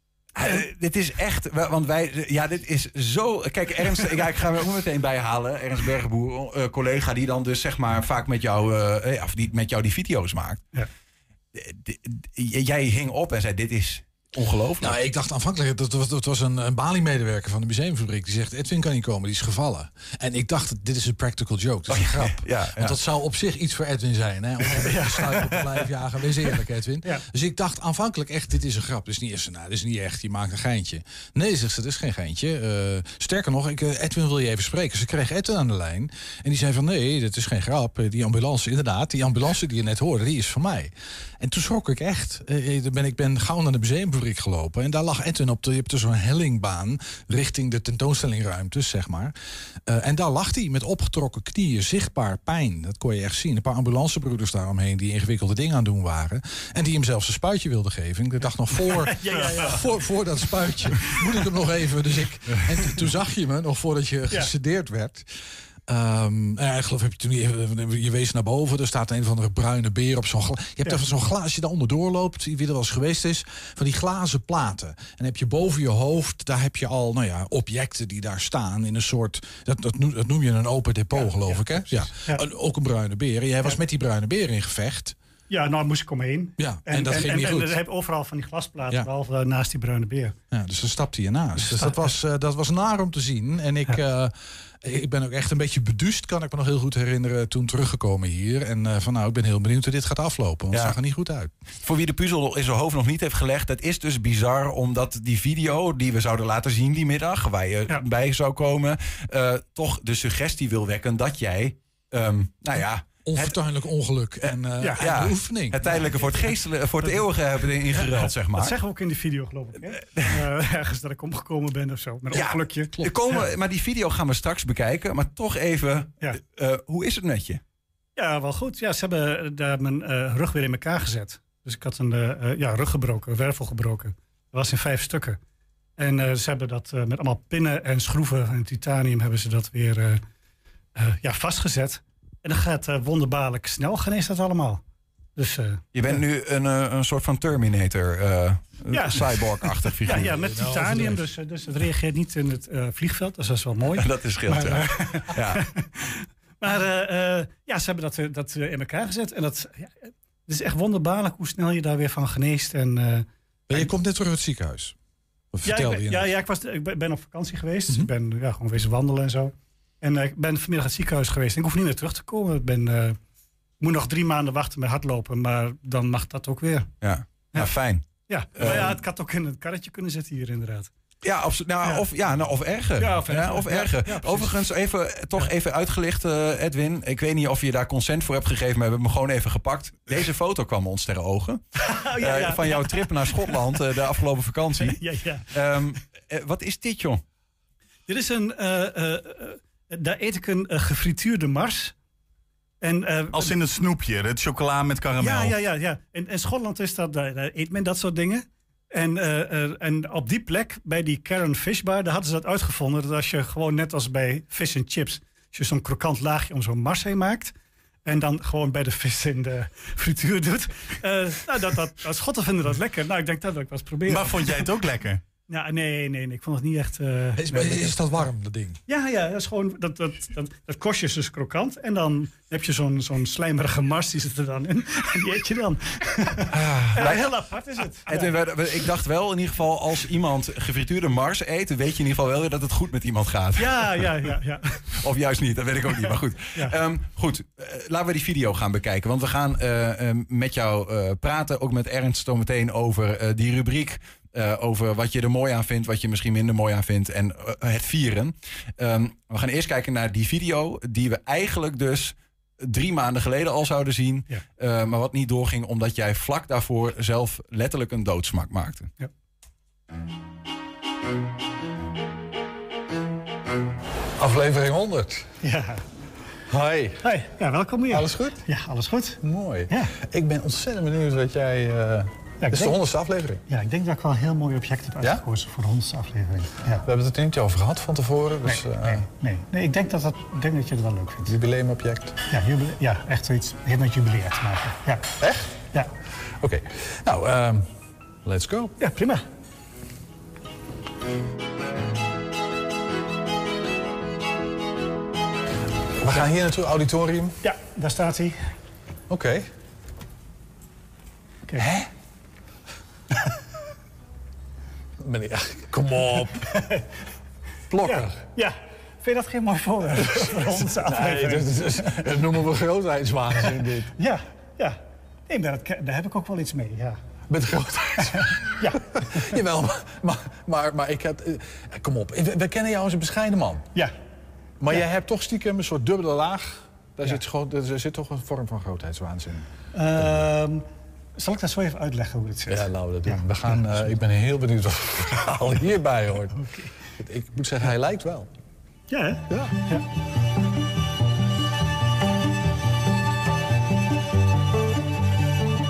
Eh, dit is echt, wa- want wij, ja, dit is zo. Kijk, Ernst, ik, ik ga er ook meteen bij halen. Ernst Bergboer, eh, collega die dan dus zeg maar vaak met jou, eh, of die, met jou die video's maakt. Ja. D- Jij hing op en zei: Dit is ongelooflijk. Nou, ik dacht aanvankelijk, dat was, dat was een, een Bali-medewerker van de museumfabriek. Die zegt, Edwin kan niet komen, die is gevallen. En ik dacht, dit is een practical joke, dat is een grap. Oh, ja, ja. Want dat zou op zich iets voor Edwin zijn. Hè? Om hem op jagen, wees eerlijk Edwin. Ja. Dus ik dacht aanvankelijk echt, dit is een grap. Dit is niet, eens, nou, dit is niet echt, je maakt een geintje. Nee, zegt ze, dit is geen geintje. Eh, sterker nog, ik, eh, Edwin wil je even spreken. Ze kreeg Edwin aan de lijn. En die zei van, nee, dit is geen grap. Eh, Die ambulance, inderdaad, die ambulance die je net hoorde, die is van mij. En toen schrok ik echt. Eh, ben, ik ben gauw naar de museumfabriek gelopen. En daar lag Edwin op de, je hebt dus zo'n hellingbaan richting de tentoonstellingruimtes, zeg maar. Eh, en daar lag hij met opgetrokken knieën, zichtbaar pijn. Dat kon je echt zien. Een paar ambulancebroeders daaromheen die ingewikkelde dingen aan doen waren. En die hem zelfs een spuitje wilden geven. Ik dacht nog voor, Ja, ja, ja. voor, voor dat spuitje moet ik hem nog even. Dus ik, en toen zag je me nog voordat je gesedeerd werd. Ja, ik geloof, heb je toen je wees naar boven, er staat een van de bruine beer op zo'n Je hebt Ja. even zo'n glaas, als je daar onderdoor loopt, wie er wel eens geweest is, van die glazen platen. En heb je boven je hoofd, daar heb je al, nou ja, objecten die daar staan in een soort, dat, dat, noem, dat noem je een open depot, geloof ik, hè? Ja. Ook een bruine beer. Jij was met die bruine beer in gevecht. Ja, nou moest ik omheen. Ja, en, dat ging niet en, goed. En heb overal van die glasplaten, Ja. behalve eh, naast die bruine beer. Ja, dus dan stapte je naast. Dus dat was, eh, dat was naar om te zien. En ik, eh, ik ben ook echt een beetje beduust, kan ik me nog heel goed herinneren, toen teruggekomen hier. En eh, van nou, ik ben heel benieuwd hoe dit gaat aflopen, want Ja. het zag er niet goed uit. Voor wie de puzzel in zijn hoofd nog niet heeft gelegd, het is dus bizar omdat die video die we zouden laten zien die middag, waar je bij zou komen, eh, toch de suggestie wil wekken dat jij, ehm, nou ja. Onfortuinlijk ongeluk en, eh, ja, en ja, beoefening. Het tijdelijke voor het, geestelijke, voor het eeuwige hebben ingeruild, zeg maar. Dat zeggen we ook in die video, geloof ik. Hè? Eh, ergens dat ik omgekomen ben of zo. Met een Ja, ongelukje. Er komen, Maar die video gaan we straks bekijken. Maar toch even, eh, hoe is het met je? Ja, wel goed. Ja, ze hebben daar mijn eh, rug weer in elkaar gezet. Dus ik had een eh, eh, ja, rug gebroken, een wervel gebroken. Dat was in vijf stukken. En eh, ze hebben dat eh, met allemaal pinnen en schroeven en titanium hebben ze dat weer eh, eh, ja, vastgezet. En dan gaat eh, wonderbaarlijk snel geneest dat allemaal. Dus, eh, Je bent nu een, eh, een soort van Terminator, eh Ja. cyborg-achtig figuur. ja, ja, met titanium, dus, dus het reageert niet in het eh, vliegveld. Dus dat is wel mooi. Dat is scheelt, Maar, ja. ja. Maar eh, eh, ja, ze hebben dat, dat in elkaar gezet. En dat ja, het is echt wonderbaarlijk hoe snel je daar weer van geneest. En, eh, je komt net terug uit het ziekenhuis. Of ja, ik ben, je ja, ja, ik, was, ik ben- op vakantie geweest. Dus ik ben ja, gewoon wezen wandelen en zo. En eh, ik ben vanmiddag naar het ziekenhuis geweest. Ik hoef niet meer terug te komen. Ik ben, eh, moet nog drie maanden wachten met hardlopen. Maar dan mag dat ook weer. Ja, ja. fijn. Ja, Eh, maar ja, het had ook in het karretje kunnen zitten hier inderdaad. Ja, of, nou, Of, ja, nou, of erger. Ja, of erger. of. Overigens, even, toch even uitgelicht, eh, Edwin. Ik weet niet of je daar consent voor hebt gegeven, maar we hebben hem gewoon even gepakt. Deze foto kwam ons ter ogen. Oh, Eh, van jouw trip naar Schotland eh, de afgelopen vakantie. Ja, ja. Ehm, eh, wat is dit, joh? Dit is een. Daar eet ik een eh, gefrituurde mars. En, eh, Als in het snoepje, het chocola met karamel. Ja, ja, ja. ja. In, in Schotland is dat, daar, daar eet men dat soort dingen. En, eh, en op die plek, bij die Karen Fish Bar, daar hadden ze dat uitgevonden. Dat als je gewoon net als bij fish and chips, als je zo'n krokant laagje om zo'n mars heen maakt. En dan gewoon bij de vis in de frituur doet. nou, dat, dat, dat, Schotten vinden dat lekker. Nou, ik denk dat wil ik wel eens proberen. Maar vond jij het ook lekker? Ja, nee, nee, nee. Ik vond het niet echt... eh, Is, nee, is dat warm, dat ding? ja, ja, dat is gewoon dat, dat, dat, dat kostje is dus krokant. En dan heb je zo'n zo'n slijmerige mars, die zit er dan in. En die eet je dan. En wij- heel apart is het. Edwin, ik dacht wel in ieder geval, als iemand gefrituurde mars eet, weet je in ieder geval wel weer dat het goed met iemand gaat. Ja, ja, ja, ja. Of juist niet, dat weet ik ook niet. Maar goed, Ja. Ehm, goed eh, laten we die video gaan bekijken. Want we gaan eh, eh, met jou eh, praten, ook met Ernst zo meteen over eh, die rubriek. Eh, over wat je er mooi aan vindt, wat je misschien minder mooi aan vindt. En eh, het vieren. Ehm, we gaan eerst kijken naar die video, die we eigenlijk dus drie maanden geleden al zouden zien. Ja. Eh, maar wat niet doorging, omdat jij vlak daarvoor zelf letterlijk een doodsmak maakte. Ja. Aflevering 100. Ja. Hoi. Hoi, ja, welkom hier. Alles goed? Ja, alles goed. Mooi. Ja. Ik ben ontzettend benieuwd wat jij... dit is de denk- honderdste aflevering. Ja, ik denk dat ik wel een heel mooi object heb Ja? uitgekozen voor de honderdste aflevering. Ja. We hebben het er niet over gehad van tevoren. Dus, Nee, eh, nee, nee, nee, ik denk dat, dat, denk dat je het wel leuk vindt. Jubileumobject. Ja, jubile- ja echt zoiets heeft met jubileer te maken. Ja. Echt? Ja. Oké. Nou, ehm, let's go. Ja, prima. We gaan hier naartoe, auditorium. Ja, daar staat hij. Oké. Hè? Meneer, kom op. Plokker. Ja, ja. Vind je dat geen mooi voorwerp voor de honderdste Nee, aflevering? dat, noemen we grootheidswaanzin dit. Ja, ja. Nee, maar dat, daar heb ik ook wel iets mee, ja. Met grootheid. ja. Jawel, maar, maar, maar, ik heb... eh, kom op, we, kennen jou als een bescheiden man. Ja. Maar Ja. jij hebt toch stiekem een soort dubbele laag. Daar, zit, gewoon, daar zit toch een vorm van grootheidswaanzin. Ehm, zal ik dat zo even uitleggen hoe het zit? Ja, laten we dat doen. We gaan, eh, ik ben heel benieuwd wat het verhaal hierbij hoort. Ik moet zeggen, hij lijkt wel. Ja, hè? Ja. ja.